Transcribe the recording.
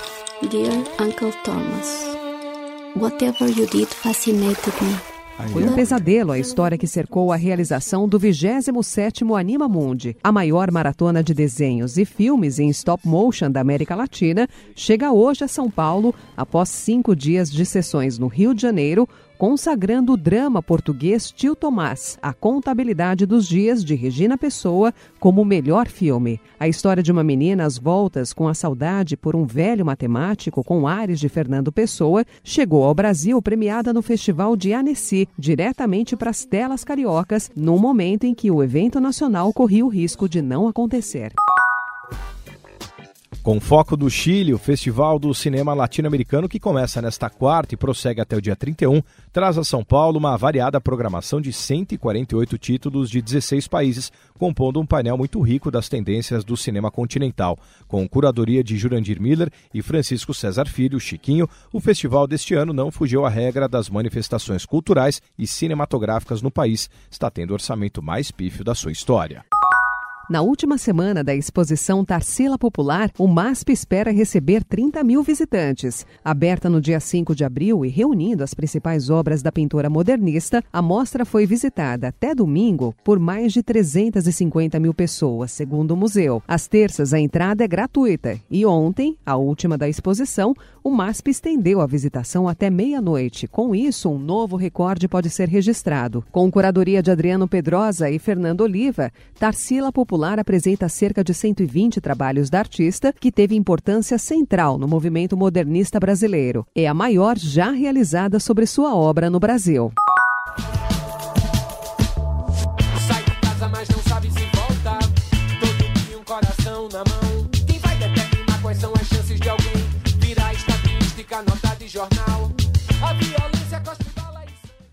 Dear Uncle Thomas, whatever you did fascinated me. Foi um pesadelo a história que cercou a realização do 27º Anima Mundi, a maior maratona de desenhos e filmes em stop motion da América Latina, chega hoje a São Paulo após cinco dias de sessões no Rio de Janeiro, consagrando o drama português Tio Tomás, a contabilidade dos dias de Regina Pessoa como o melhor filme. A história de uma menina às voltas com a saudade por um velho matemático com ares de Fernando Pessoa chegou ao Brasil premiada no Festival de Annecy, diretamente para as telas cariocas, num momento em que o evento nacional corria o risco de não acontecer. Com foco do Chile, o Festival do Cinema Latino-Americano, que começa nesta quarta e prossegue até o dia 31, traz a São Paulo uma variada programação de 148 títulos de 16 países, compondo um painel muito rico das tendências do cinema continental. Com curadoria de Jurandir Miller e Francisco César Filho, Chiquinho, o festival deste ano não fugiu à regra das manifestações culturais e cinematográficas no país, está tendo o orçamento mais pífio da sua história. Na última semana da exposição Tarsila Popular, o MASP espera receber 30 mil visitantes. Aberta no dia 5 de abril e reunindo as principais obras da pintora modernista, a mostra foi visitada até domingo por mais de 350 mil pessoas, segundo o museu. Às terças, a entrada é gratuita e ontem, a última da exposição, o MASP estendeu a visitação até meia-noite. Com isso, um novo recorde pode ser registrado. Com curadoria de Adriano Pedrosa e Fernando Oliva, Tarsila Popular Popular apresenta cerca de 120 trabalhos da artista, que teve importância central no movimento modernista brasileiro. É a maior já realizada sobre sua obra no Brasil. Jornal? A violência cospe